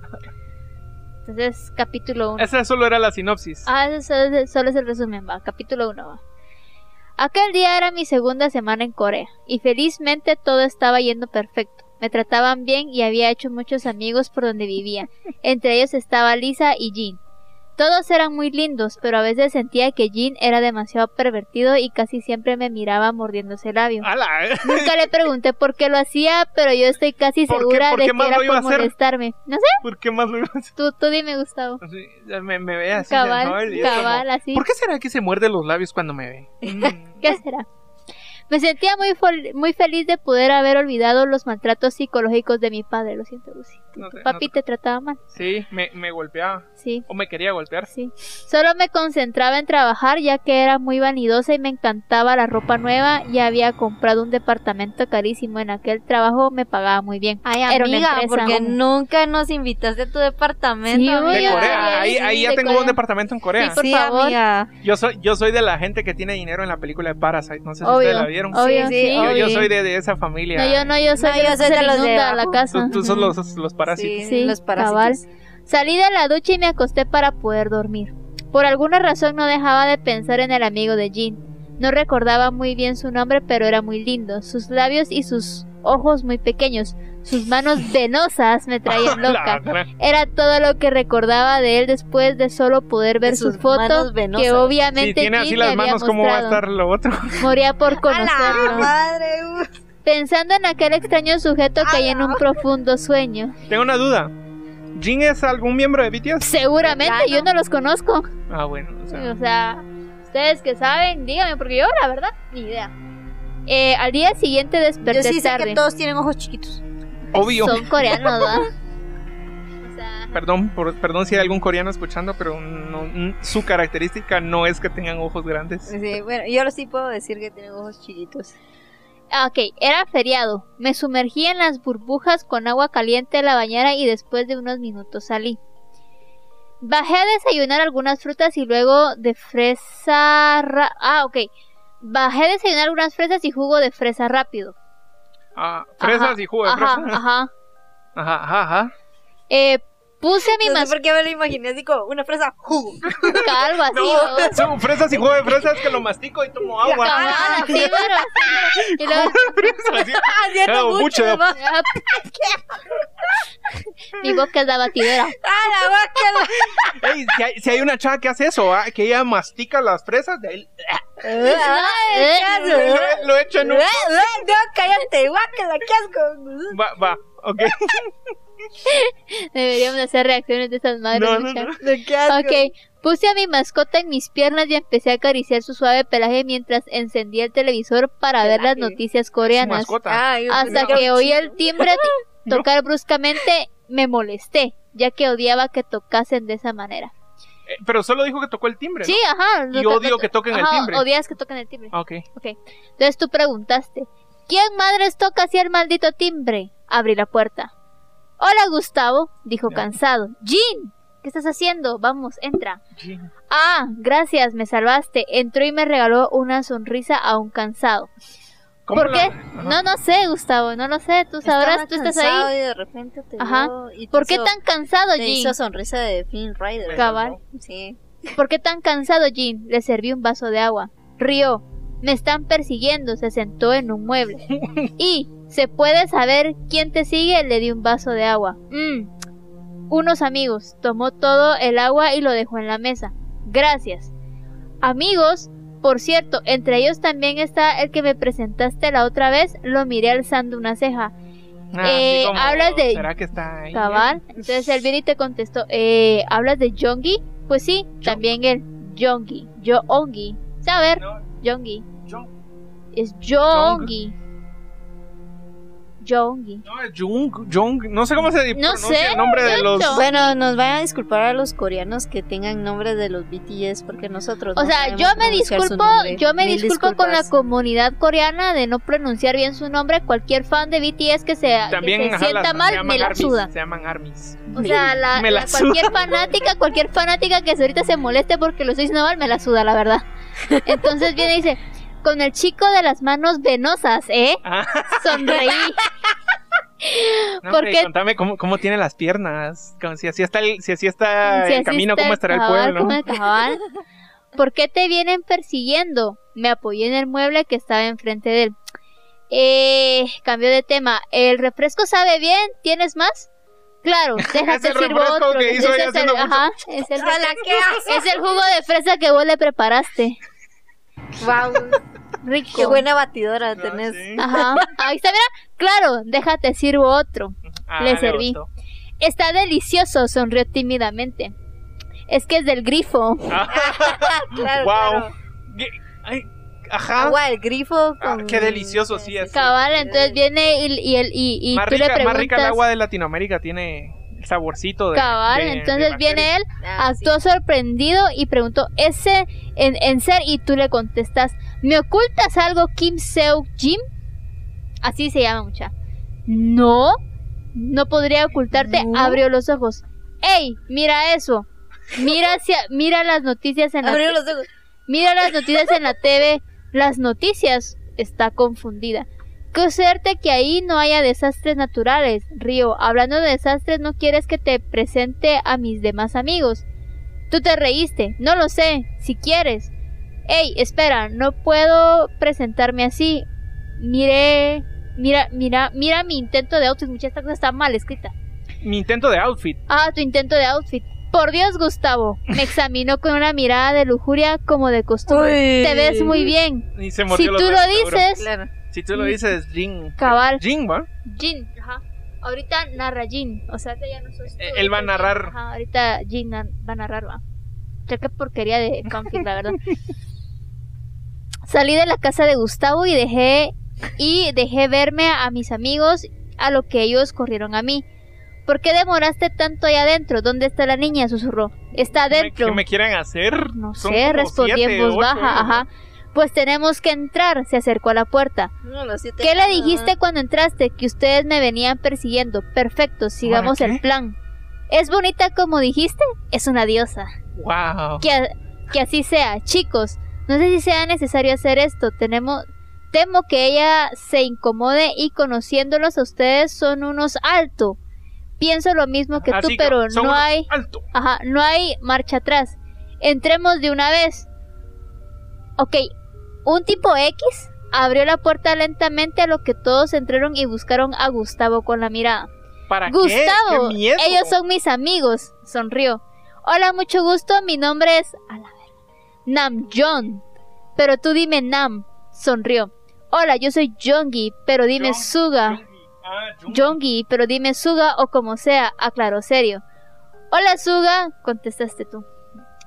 Entonces, capítulo 1. Esa solo era la sinopsis. Ah, eso solo es, solo es el resumen, va, capítulo 1 va. Aquel día era mi segunda semana en Corea y felizmente todo estaba yendo perfecto. Me trataban bien y había hecho muchos amigos por donde vivía. Entre ellos estaba Lisa y Jin. Todos eran muy lindos, pero a veces sentía que Jin era demasiado pervertido y casi siempre me miraba mordiéndose el labio. Ala. Nunca le pregunté por qué lo hacía, pero yo estoy casi ¿Por qué- segura por de qué que más era lo iba a por hacer? molestarme. No ¿Por qué más lo iba a hacer? sé, tú, tú dime, Gustavo. Así, ya Me, me ve así. ¿no? Cabal, Y es como, cabal, así. ¿Por qué será que se muerde los labios cuando me ve? Mm. ¿Qué será? Pues Me sentía muy, fol- muy feliz de poder haber olvidado los maltratos psicológicos de mi padre. Lo siento, Lucy. No sé, no Papi te trataba mal. Sí, me, me golpeaba. Sí, O me quería golpear. sí. Solo me concentraba en trabajar ya que era muy vanidosa y me encantaba la ropa nueva. Ya había comprado un departamento carísimo. En aquel trabajo me pagaba muy bien. Ay, Era una amiga, empresa. porque nunca nos invitaste a tu departamento. Sí, amiga. De Ay, Corea. Ahí, ay, sí, ahí ya de tengo Corea. un departamento en Corea. Sí, por Sí, favor. amiga. Yo soy, yo soy de la gente que tiene dinero en la película de Parasite. No sé si Obvio, ustedes la vieron. Obvio, Sí, sí, Yo, yo obvio. soy de, de esa familia. No, yo no, yo soy, No, yo soy se de los de inunda la abajo. casa. Tú, tú sos los, los parásitos. Sí, Sí, los parásitos. Salí de la ducha y me acosté para poder dormir. Por alguna razón no dejaba de pensar en el amigo de Jin. No recordaba muy bien su nombre, pero era muy lindo. Sus labios y sus ojos muy pequeños. Sus manos venosas me traían La loca. gran- Era todo lo que recordaba de él después de solo poder ver De su sus foto, manos venosas. que obviamente Si tiene así Jim las le había manos, ¿cómo va a mostrado. estar lo otro? Moría por ¡A la conocerlo. madre! uh. Pensando en aquel extraño sujeto, caí en un profundo sueño. Tengo una duda. ¿Jin es algún miembro de BTS? Seguramente Plano. yo no los conozco. Ah, bueno. O sea, O sea, ustedes que saben, díganme, porque yo la verdad, ni idea. Eh, al día siguiente desperté Yo sí sé tarde. que todos tienen ojos chiquitos. obvio. Son coreanos, ¿verdad? O sea, Perdón, por- perdón si hay algún coreano escuchando, pero no- n- su característica no es que tengan ojos grandes. Sí, bueno, yo sí puedo decir que tienen ojos chiquitos. ah, ok, era feriado. Me sumergí en las burbujas con agua caliente de la bañera y después de unos minutos salí. Bajé a desayunar algunas frutas y luego de fresa... ra- ah, ok. Bajé a desayunar algunas fresas y jugo de fresa rápido. Ah, fresas Ajá, y jugo de Ajá, fresa. ajá. Ajá, ajá, ajá. Eh, puse a mi No sé mascota, por qué me lo imaginé así como una fresa jugo. algo así. ¿no? No, son fresas y jugo de fresas que lo mastico y tomo agua. Cabal, así, pero así, Y luego, Así. Haciendo Claro, mucho. Ah, mucho. ¿no? ¡A ah, mi boca es la batidera. Ah, la guácala! Ey, si, hay, si hay una chava que hace eso, ah, que ella mastica las fresas, de ahí Eh, Ah, ¡Qué asco! Eh, lo, lo echa en un... No, cállate, guácala, qué asco. Va, va, ok. Deberíamos hacer reacciones de esas madres. No, no, muchachos. De qué asco. Ok, puse a mi mascota en mis piernas y empecé a acariciar su suave pelaje mientras encendía el televisor para ver las Pelaje. noticias Su coreanas. mascota. Ay, Hasta no, que oí chido. el timbre t- No. tocar bruscamente, me molesté, ya que odiaba que tocasen de esa manera. Eh, pero solo dijo que tocó el timbre, Sí, ajá. Y odio que toquen el ajá, timbre. Odias que toquen el timbre. ¿no? Ok. Entonces tú preguntaste, ¿quién madres toca así el maldito timbre? Abrí la puerta. Hola Gustavo, dijo Ya. cansado. Jean, ¿qué estás haciendo? Vamos, entra. Sí. Ah, gracias, me salvaste. Entró y me regaló una sonrisa aún cansado. ¿Cómo ¿Por la- qué? Ajá. No, no sé, Gustavo, no lo sé. Tú sabrás, Estaba tú estás cansado ahí. Y de repente te Ajá. vio y te ¿Por qué hizo- tan cansado, Te hizo Jean? sonrisa de Flynn Rider. Cabal. Sí. ¿Por qué tan cansado, Jean? Le serví un vaso de agua. Rió. Me están persiguiendo. Se sentó en un mueble. Y, ¿se puede saber quién te sigue? Le di un vaso de agua. Mm. Unos amigos. Tomó todo el agua y lo dejó en la mesa. Gracias. Amigos, por cierto, entre ellos también está el que me presentaste la otra vez. Lo miré alzando una ceja. Ah, sí, Eh, como, hablas de- ¿Será que está ahí? Cabal. Entonces él viene y te contestó, eh, ¿hablas de Yongi? Pues sí, también él, Yongi, yo Ongi. Saber, No, Yongi, yo- es Yongi. Yongi. No, es Jung, Jung, no sé cómo se No pronuncia sé, el nombre de Jungkook. los... Bueno, nos vayan a disculpar a los coreanos que tengan nombres de los BTS porque nosotros. O no sea, sabemos yo me pronunciar su disculpo, nombre. yo me Mil disculpo con la disculpas. comunidad coreana de no pronunciar bien su nombre. Cualquier fan de BTS que se, que También se ajá, sienta las- se mal, llaman me la ARMYs, suda. Se llaman armies. O sea, la, Me la la- cualquier fanática, cualquier fanática que ahorita se moleste porque lo estoy diciendo mal, me la suda, la verdad. Entonces viene y dice, con el chico de las manos venosas, ¿eh? Ah, Sonreí. no, ¿Por hombre, qué? Contame cómo, cómo tiene las piernas. Como si así está el, si así está Si el así Ah, camino, está cómo estará el cabal, pueblo. cómo el cabal. ¿Por qué te vienen persiguiendo? Me apoyé en el mueble que estaba enfrente de él. Eh, cambio de tema. ¿El refresco sabe bien? ¿Tienes más? Claro, déjate el sirvo refresco otro. que hizo Ese ella es el, haciendo mucho. ajá, es el ¡Hala, qué asco! Es el jugo de fresa que vos le preparaste. Guau, Rico. Qué buena batidora Ah, tenés. sí. Ajá. Ahí está, mira. Claro, déjate, sirvo otro. Ah, le serví. gustó. Está delicioso, sonrió tímidamente. Es que es del grifo. Claro, Guau. claro. Qué- ay, ajá. Agua del grifo. Ah, Con... qué delicioso, sí, es. Cabal, entonces viene y, y, el- y, y más, tú rica, le preguntas. más rica el agua de Latinoamérica tiene el saborcito de. Cabal, de- de entonces viene él, Ah, sí. actuó sorprendido y preguntó, ¿ese en, en ser? Y tú le contestas, ¿me ocultas algo, Kim Seok Jim? Así se llama mucha. No, no podría ocultarte. No. Abrió los ojos. ¡Ey, mira eso! Mira hacia, mira las noticias en la, Abrió los ojos. mira las noticias en la TV. Las noticias está confundida. Qué suerte que ahí no haya desastres naturales, Río. Hablando de desastres, ¿no quieres que te presente a mis demás amigos? Tú te reíste, no lo sé, si quieres. Ey, espera, no puedo presentarme así. Mire, Mira, mira, mira mi intento de outfit. Mucha esta cosa está mal escrita. Mi intento de outfit. Ah, tu intento de outfit. Por Dios, Gustavo. Me examinó con una mirada de lujuria como de costumbre. Uy. Te ves muy bien. Y se Si mordió tú los lo labios, seguro. dices, Claro. Si tú lo dices, Jin. cabal. Jin, ¿va? Jin. Ajá. Ahorita narra Jin. O sea, que ya no sos tú, Eh, él va a ahorita narrar. Jin. Ajá, ahorita Jin na- va a narrar, va. Ya qué porquería de config, la verdad. Salí de la casa de Gustavo y dejé y dejé verme a mis amigos a lo que ellos corrieron a mí. ¿Por qué demoraste tanto ahí adentro? ¿Dónde está la niña? susurró. Está adentro. Ah, ¿Qué me quieren hacer? No Son sé, como respondí en siete, voz ocho, baja, ¿eh? ajá. Pues tenemos que entrar, se acercó a la puerta. No, los siete ¿Qué le años, dijiste cuando entraste? Que ustedes me venían persiguiendo. Perfecto, sigamos ¿Para qué? el plan. ¿Es bonita como dijiste? Es una diosa. Wow. Que, a- que así sea, chicos. No sé si sea necesario hacer esto. Tenemos, temo que ella se incomode y conociéndolos a ustedes son unos alto. Pienso lo mismo que tú, Así pero son no unos hay. Alto. Ajá, no hay marcha atrás. Entremos de una vez. Ok, un tipo X abrió la puerta lentamente a lo que todos entraron y buscaron a Gustavo con la mirada. ¿Para qué? Gustavo, qué? miedo! ellos son mis amigos, sonrió. Hola, mucho gusto, mi nombre es... A la verga. Nam John. Pero tú dime Nam, sonrió. Hola, yo soy Jongi, pero dime Jong- Suga. Ah, Jongi, pero dime Suga o como sea, aclaró serio. Hola Suga, contestaste tú.